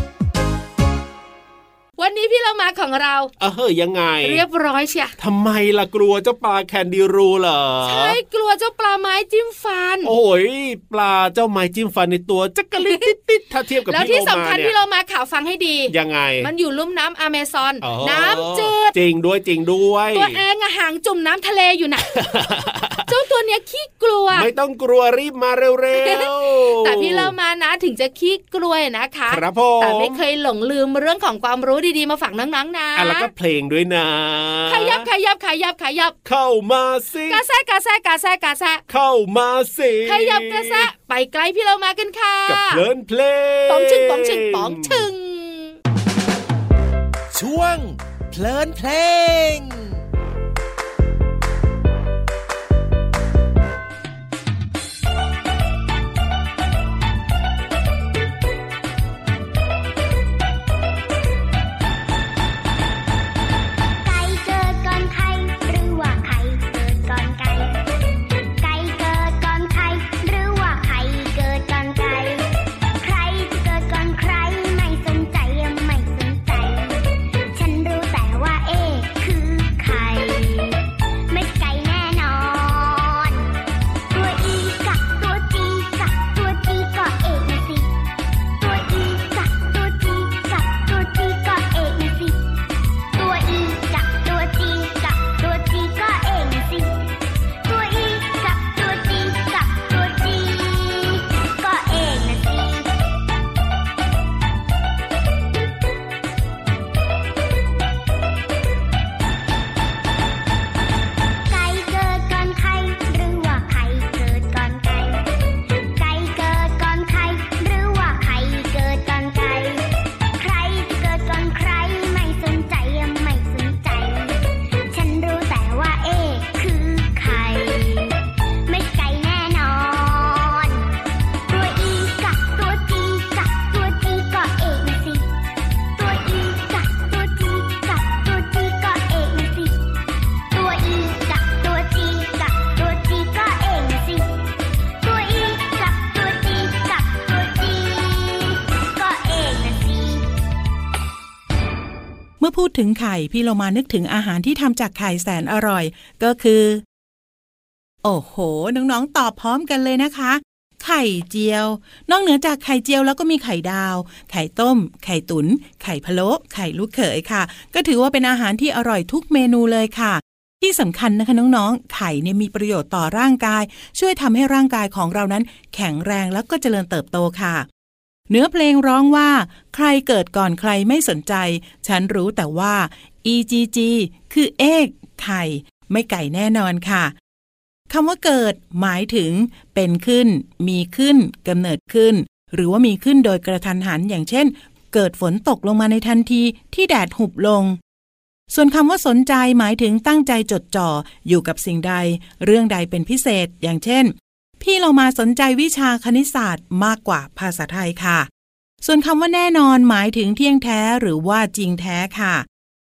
วันนี้พี่เรามาของเรา เออเฮ้ยยังไง เรียบร้อยเชีย ทำไมล่ะกลัวเจ้าปลาแคนดิรูเหรอ ใช่กลัวเจ้าปลาไม้จิ้มฟัน โอ้ยปลาเจ้าไม้จิ้มฟันในตัวจักกะลิติดติดถ้าเทียบกับ แล้ว พี่ ที่ โล สำ มา คัญ เนี่ พี่ ย เรามาข่าวฟังให้ดี ยังไง มันอยู่ลุ่มน้ำอเมซอน อ๋อ น้ำจืด จริงด้วยจริงด้วย ตัวเองอะหางจุ่มน้ำทะเลอยู่ นะ เจ้าตัวเนี้ยขี้กลัว ไม่ต้องกลัวรีบมาเร็วๆ แต่พี่เรามานะถึงจะขี้กลัวนะคะ ครับผม แต่ไม่เคยหลงลืมเรื่องของความรู้ดีๆมาฝากน้องๆนะ อ่ะแล้วก็เพลงด้วยนะ ขยับขยับขยับขยับ เข้ามาสิ กระแซะกระแซะกระแซะกระแซะ เข้ามาสิ ขยับกระแซะไปไกลพี่เรามากันค่ะ กับเพลินเพลง ป๋องชึงป๋องชึงป๋องชึง ช่วง เพลินเพลง ไก่เกิดก่อนไข่หรือว่าไข่เกิดก่อนไก่ ไก่เกิดก่อนไข่หรือว่าไข่เกิดก่อนไก่ ใครจะเกิดก่อนใครไม่สนใจไม่สนใจ ฉันรู้แต่ว่าเอคือไข่ไม่ไก่แน่นอน ตัวอีกับตัวจีกับตัวจีก็เอกนะสิ ตัวอีกับตัวจีกับตัวจีก็เอกนะสิ ตัวอีกับตัวจีกับตัวจีก็เองสิ ตัวอีกับตัวจีกับตัวจีก็เองนะสิ ไก่เกิดก่อนไข่หรือว่าไข่เกิดก่อนไก่ ไก่เกิดก่อนไข่หรือว่าไข่เกิดก่อนไก่ ใครจะเกิดก่อนใครไม่สนใจไม่สนใจ ฉันรู้แต่ว่าเอคือไข่ไม่ไก่แน่นอน ตัวอีกับตัวจีกับตัวจีก็เอกนะสิ ตัวอีกับตัวจีกับตัวจีก็เอกนะสิ ตัวอีกับตัวจีกับตัวจีก็เอกนะสิ ตัวอีกับตัวจีกับตัวจีก็เอกนะสิ เมื่อพูดถึงไข่พี่โลมานึกถึงอาหารที่ทำจากไข่แสนอร่อย ก็คือ โอ้โห น้องๆตอบพร้อมกันเลยนะคะ ไข่เจียว นอกเหนือจากไข่เจียวแล้วก็มีไข่ดาว ไข่ต้ม ไข่ตุน๋นไข่พะโล้ไข่ลูกเขยค่ะ ก็ถือว่าเป็นอาหารที่อร่อยทุกเมนูเลยค่ะ ที่สำคัญนะคะน้องๆ ไข่เนี่ยมีประโยชน์ต่อร่างกาย ช่วยทำให้ร่างกายของเรานั้น แข็งแรงแล้วก็เจริญเติบโตค่ะ เนื้อเพลงร้องว่า ใครเกิดก่อนใครไม่สนใจ ฉันรู้แต่ว่า EGG คือเอกไข่ไม่ไก่แน่นอนค่ะคำว่าเกิดหมายถึง เป็นขึ้น มีขึ้นกำเนิดขึ้น หรือว่ามีขึ้นโดยกระทันหันอย่างเช่น เกิดฝนตกลงมาในทันทีที่แดดหุบลง ส่วนคำว่าสนใจหมายถึงตั้งใจจดจ่ออยู่กับสิ่งใด เรื่องใดเป็นพิเศษ อย่างเช่น พี่เรามาสนใจวิชาคณิตศาสตร์มากกว่าภาษาไทยค่ะ ส่วนคำว่าแน่นอนหมายถึงเที่ยงแท้หรือว่าจริงแท้ค่ะ